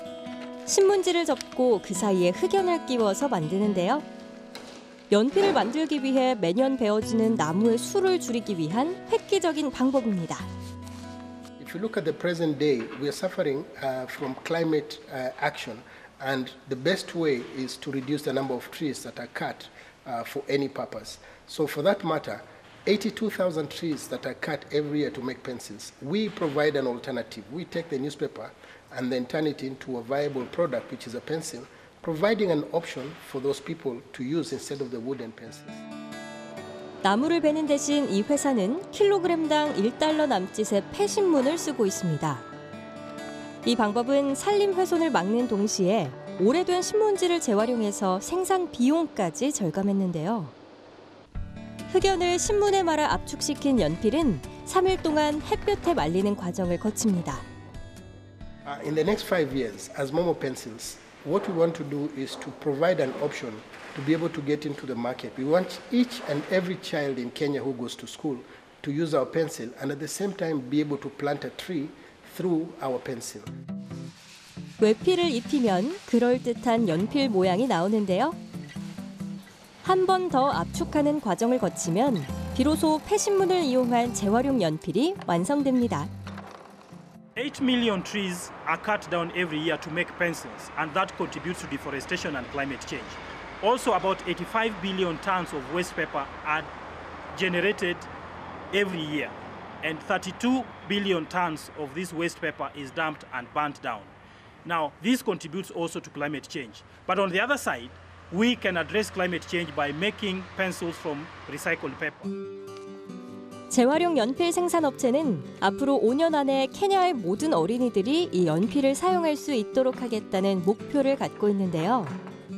신문지를 접고 그 사이에 흑연을 끼워서 만드는데요. 연필을 만들기 위해 매년 베어지는 나무의 수를 줄이기 위한 획기적인 방법입니다. If you look at the present day, we are suffering uh, from climate uh, action, and the best way is to reduce the number of trees that are cut uh, for any purpose. So, for that matter, 82,000 trees that are cut every year to make pencils. We provide an alternative. We take the newspaper and then turn it into a viable product, which is a pencil, providing an option for those people to use instead of the wooden pencils. 나무를 베는 대신 이 회사는 킬로그램당 1달러 남짓의 폐신문을 쓰고 있습니다. 이 방법은 산림 훼손을 막는 동시에 오래된 신문지를 재활용해서 생산 비용까지 절감했는데요. 흑연을 신문에 말아 압축시킨 연필은 3일 동안 햇볕에 말리는 과정을 거칩니다. Uh, in the next five years, as Momo Pencils, what we want to do is to provide an option to be able to get into the market. We want each and every child in Kenya who goes to school to use our pencil and at the same time be able to plant a tree through our pencil. 외필을 입히면 그럴듯한 연필 모양이 나오는데요. 압축하는 과정을 거치면 비로소 폐신문을 이용한 재활용 연필이 완성됩니다. 8 million trees are cut down every year to make pencils and that contributes to deforestation and climate change. Also about 85 billion tons of waste paper are generated every year and 32 billion tons of this waste paper is dumped and burnt down. Now, this contributes also to climate change. But on the other side, we can address climate change by making pencils from recycled paper. 재활용 연필 생산 업체는 앞으로 5년 안에 케냐의 모든 어린이들이 이 연필을 사용할 수 있도록 하겠다는 목표를 갖고 있는데요.